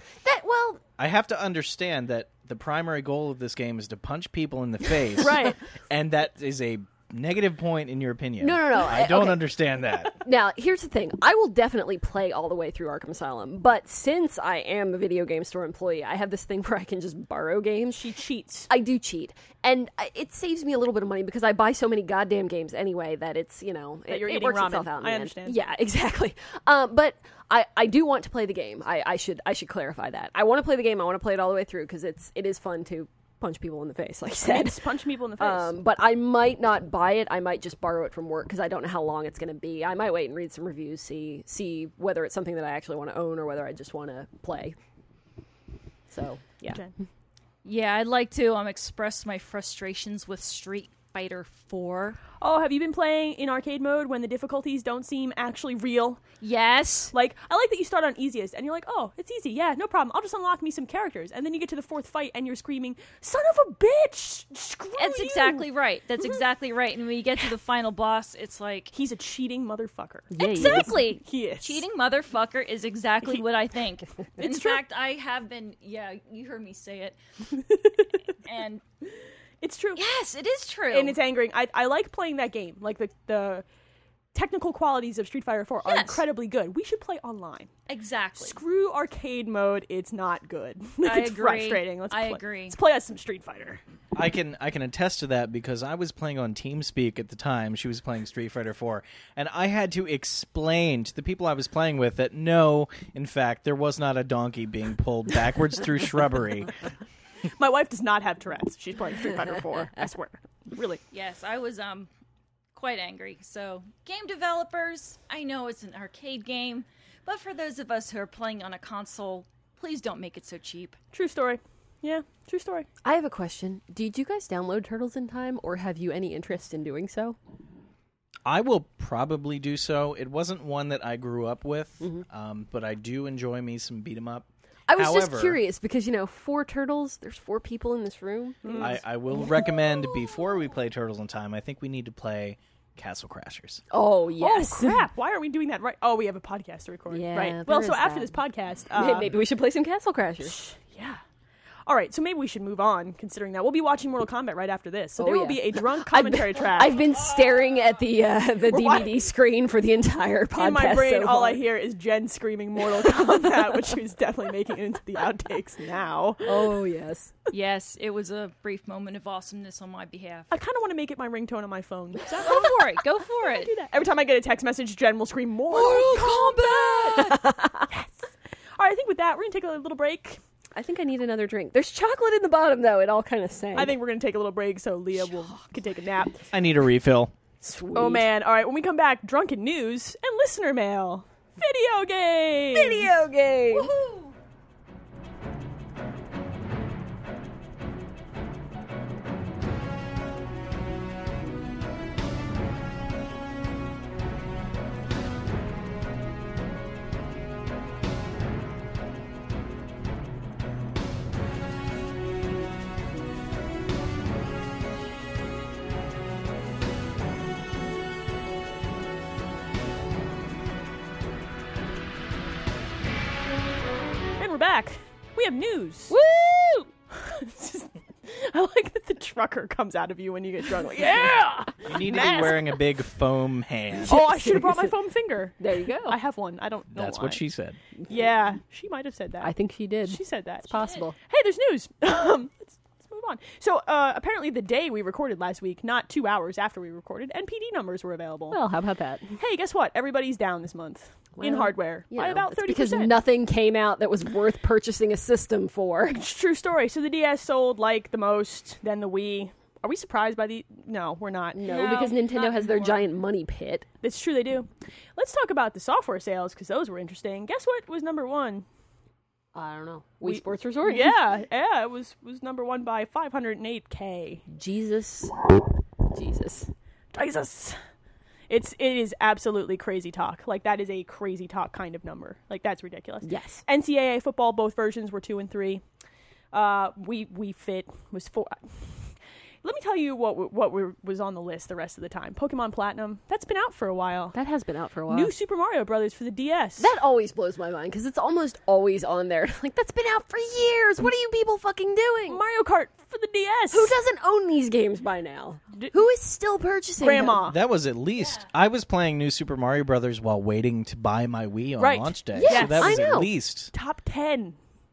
that well, I have to understand that the primary goal of this game is to punch people in the face, Right. And that is a negative point in your opinion. No, no, no. I I- don't okay. understand that. Now, here's the thing. I will definitely play all the way through Arkham Asylum, but since I am a video game store employee, I have this thing where I can just borrow games. She cheats. I do cheat, and I- it saves me a little bit of money because I buy so many goddamn games anyway that it's you know it, you're it eating works ramen. itself out. In I the understand. End. Yeah, exactly. Um, but I, I do want to play the game. I, I should I should clarify that. I want to play the game. I want to play it all the way through because it's it is fun to punch people in the face, like you said. It's punching people in the face. Um, but I might not buy it. I might just borrow it from work because I don't know how long it's going to be. I might wait and read some reviews, see see whether it's something that I actually want to own or whether I just want to play. So yeah, Jen. Yeah, I'd like to um express my frustrations with Street Fighter 4. Oh, have you been playing in arcade mode when the difficulties don't seem actually real? Yes. Like, I like that you start on easiest and you're like, oh, it's easy. Yeah, no problem. I'll just unlock me some characters. And then you get to the fourth fight and you're screaming, son of a bitch! Screw That's Oh, you!" Mm-hmm. exactly right. That's exactly right. And when you get to the final boss, it's like He's a cheating motherfucker. Yeah, he is. Exactly. He is. Cheating motherfucker is exactly what I think. In It's true. fact, I have been yeah, you heard me say it. and It's true. yes, it is true. And it's angering. I, I like playing that game. Like, the, the technical qualities of Street Fighter 4 are Yes. incredibly good. We should play online. exactly. Screw arcade mode. It's not good. I it's agree. frustrating. Let's I play- agree. Let's play us some Street Fighter. I can I can attest to that because I was playing on TeamSpeak at the time. She was playing Street Fighter 4, and I had to explain to the people I was playing with that no, in fact, there was not a donkey being pulled backwards through shrubbery. My wife does not have Tourette's. She's playing Street Fighter 4. I swear. Really. Yes, I was um quite angry. So, game developers, I know it's an arcade game, but for those of us who are playing on a console, please don't make it so cheap. True story. Yeah, true story. I have a question. Did you guys download Turtles in time, or have you any interest in doing so? I will probably do so. It wasn't one that I grew up with, Mm-hmm. um, but I do enjoy me some beat 'em up. I was However, just curious because you know four turtles. There's four people in this room. Mm-hmm. I, I will recommend before we play Turtles in Time, I think we need to play Castle Crashers. Oh yes. Oh crap! Why are we doing that? Right? Oh, we have a podcast to record. Yeah, right. Well, there so is after that. this podcast, uh, Maybe we should play some Castle Crashers. yeah. All right, so maybe we should move on. Considering that we'll be watching Mortal Kombat right after this, so Oh, there will be yeah. a drunk I've- commentary track. I've been staring at the uh, the wa- DVD screen for the entire podcast. in my brain, so all far. I hear is Jen screaming "Mortal Kombat," which she's definitely making into the outtakes now. Oh yes. yes, it was a brief moment of awesomeness on my behalf. I kind of want to make it my ringtone on my phone. Is that- Go for it. Go for it. do that. Every time I get a text message, Jen will scream "Mortal Kombat!" yes. All right, I think with that, we're gonna take a little break. I think I need another drink. There's chocolate in the bottom, though. It all kind of sank. I think we're going to take a little break so Leah will can take a nap. I need a refill. Sweet. Oh man! All right, when we come back, drunken news and listener mail, video game, Video game. and we're back. We have news. Woo! It's just- I like that the trucker comes out of you when you get drunk. Like, yeah. You need to be wearing a big foam hand. Oh, I should have brought my foam finger. There you go. I have one. I don't. know That's what why. she said. Yeah, she might have said that. I think she did. she said that. Possible. Hey, there's news. Um, let's, let's move on. So uh, apparently, the day we recorded last week, not two hours after we recorded, NPD numbers were available. Well, how about that? hey, guess what? Everybody's down this month in Well, hardware You by know, about it's thirty because percent. nothing came out that was worth purchasing a system for. True story. So the DS sold like the most, then the Wii. Are we surprised by the? No, we're not. No, No, because Nintendo not has their anymore. giant money pit. It's true they do. Let's talk about the software sales because those were interesting. Guess what was number one? I don't know. Wii We- Sports Resort. yeah, yeah, it was was number one by 508k. Jesus. Jesus. Jesus. It's it is absolutely crazy talk. Like that is a crazy talk kind of number. Like that's ridiculous. Yes. NCAA football, both versions were two and three. Uh, we we fit was four. Let me tell you what w- what were- was on the list the rest of the time. Pokemon Platinum that's been out for a while. That has been out for a while. New Super Mario Brothers for the DS. that always blows my mind because it's almost always on there. Like that's been out for years. What are you people fucking doing? Mario Kart for the DS. Who doesn't own these games by now? D- Who is still purchasing them? Grandma. That was at least I was playing New Super Mario Brothers while waiting to buy my Wii on Right. launch day. Yes, so that I was know. at least Top ten.